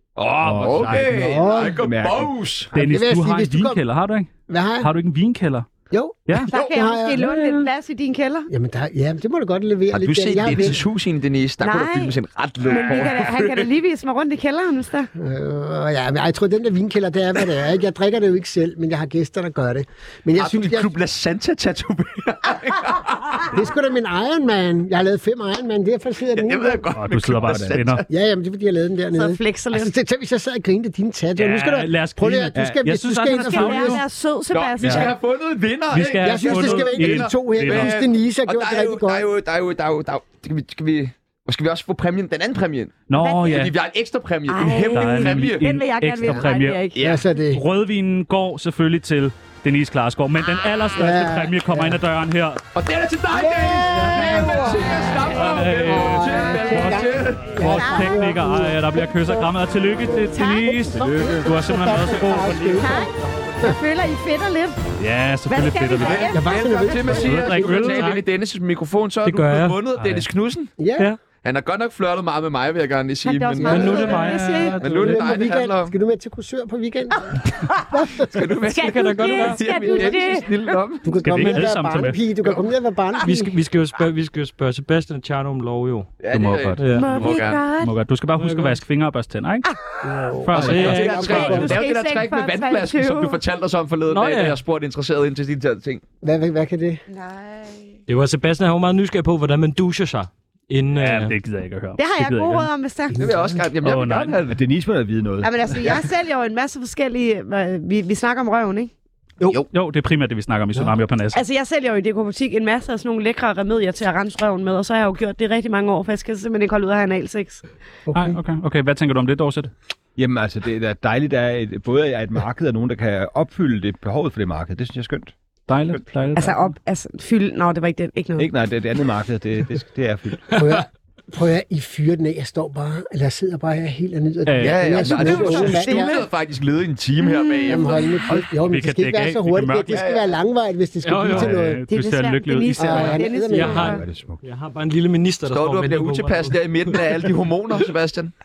Åh, okay. Like a mærkeligt. boss. Dennis, det vil jeg du sige, har hvis en du kom- vinkælder, har du ikke? Hvad har jeg? Har du ikke en vinkælder? Jo. Ja. Der kan jeg har måske jeg. låne lidt plads i din kælder. Jamen, der, ja, det må du godt levere Har lidt. du der. set Jeg er væk. Dennis' hus inde, Dennis? Der kunne du Nej. filme en ret løb Men vi kan da, han kan da lige vise mig rundt i kælderen, hvis der. Øh, ja, men jeg tror, den der vinkælder, det er, hvad det er. Ikke? Jeg drikker det jo ikke selv, men jeg har gæster, der gør det. Men jeg Har du synes, dit jeg, klub La Santa tatoveret? det er sgu da min Iron Man. Jeg har lavet fem Iron Man, derfor sidder jeg Det nu. ved jeg godt. Og men du sidder Klub bare La og Santa. spænder. Ja, jamen, det er, fordi jeg lavede den dernede. Så flexer lidt. Altså, det, tænk, hvis jeg sad og grinede dine tatter. Ja, nu skal du, lad os prøv lige, grine. at- du skal, Ja, jeg du synes skal også, ind han og skal få- lære at være sød, Nå, vi skal Sebastian. have fundet en vinder, Vi skal ikke? have Jeg synes, det fundet skal være en af de en to her. vinder. Jeg synes, det er Nisa Og gjorde der det er jo, rigtig der godt. er jo, der er jo, der er jo, der er jo, skal vi, skal vi, og skal vi også få præmien, den anden præmien? Nå ja, Fordi vi har en ekstra præmie, en Ej. hemmelig der er præmie. nemlig Den en vil jeg ekstra gerne vinde. Nej, det er præmie. jeg ikke. Ja, så er Altså, det. Rødvinen går selvfølgelig til Denise Klarsgaard, men den allerstørste Ja, præmie kommer ind ad døren her. Og den er til dig, Dennis! Velkommen til at snakke om det. Velkommen til, velkommen til. Vores tekniker, ej, der bliver kysset og krammet. Og tillykke til Denise. Du har simpelthen været så god. Jeg føler, I fedter lidt. Ja, Hvad selvfølgelig skal fedt. vi at du- have? Jeg var så Velkommen nervøs. til, Mathias. drikke Du kan øl, tale tak. ind i Dennis' mikrofon, så er Det du gør blevet jeg. vundet af Ej. Dennis Knudsen. Ja. Ja. Han har godt nok flørtet meget med mig, vil jeg gerne lige sige. Han bliver også meget Men nu er sød, det mig. jeg siger ikke. Men nu er det Hvem dig, er det handler weekend? om. Skal du med til kursør på weekend? Skal du med? Skal du det? Skal du det? Snille om. Du kan Skal vi komme ikke med at alle være sammen tage med? barnepige. Du kan komme med at være barnepige. Vi skal, vi, skal jo spørge, vi skal jo spørge Sebastian og Tjerno om lov, jo. Ja, Du må det er- godt. Ja. Må Du må vi gerne. godt? Ah. Må godt. Du skal bare huske at vaske fingre og børste tænder, ikke? Før Og så det er ja. ikke Det er Du det skal i der seng træk med for vandflasken, som du 23. fortalte os om forleden Nå, dag, da ja. jeg spurgte interesseret ind til de der ting. Hvad, hvad, hvad kan det? Det var Sebastian, han var meget nysgerrig på, hvordan man duscher sig. Inden, Ja, øh, det gider jeg ikke at høre. om. Det har jeg gider gode ikke. råd om, hvis der... Det vil jeg også gerne. Jamen, jeg Åh, vil nej. gerne have Men det. Denise må da vide noget. Jamen altså, jeg sælger jo en masse forskellige... øh, Vi, vi snakker om røven, ikke? Jo, det er primært det, vi snakker om i Tsunami og Panas. Altså, jeg sælger jo i dekobutik en masse af sådan nogle lækre remedier til at rense røven med, og så har jeg jo gjort det rigtig mange år, for jeg skal simpelthen ikke holde ud af at have analsex. Nej, okay. okay. Hvad tænker du om det, Dorset? Jamen altså, det er da dejligt, at der er et, både er et marked og nogen, der kan opfylde det, behovet for det marked. Det synes jeg er skønt. Dejligt, dejligt. Altså, op, altså, fyld... Nå, det var ikke det. Ikke noget. Ikke nej, det, er det andet marked, det, det, det er fyldt. Prøv at, prøv at I fyre den af. Jeg står bare, eller jeg sidder bare her helt og nyder det. Ja, ja, Jeg Ja, er ja, så nej, det god, unge var mand, jeg er. studiet faktisk lede i en time her bag. Jamen, hold nu kæft. Jo, men Vi det kan skal dække ikke være af, så vi kan hurtigt. mørke Det, det skal være langvejt, hvis det skal Jo, blive jo, til noget. Øh, Du ser lykkelig ud. Denise, Især. Og han Dennis, øh, sidder med- Jeg har- Hvor er det smukt. jeg har bare en lille minister, der Står du står og med bliver utilpas der i midten af alle de hormoner, Sebastian?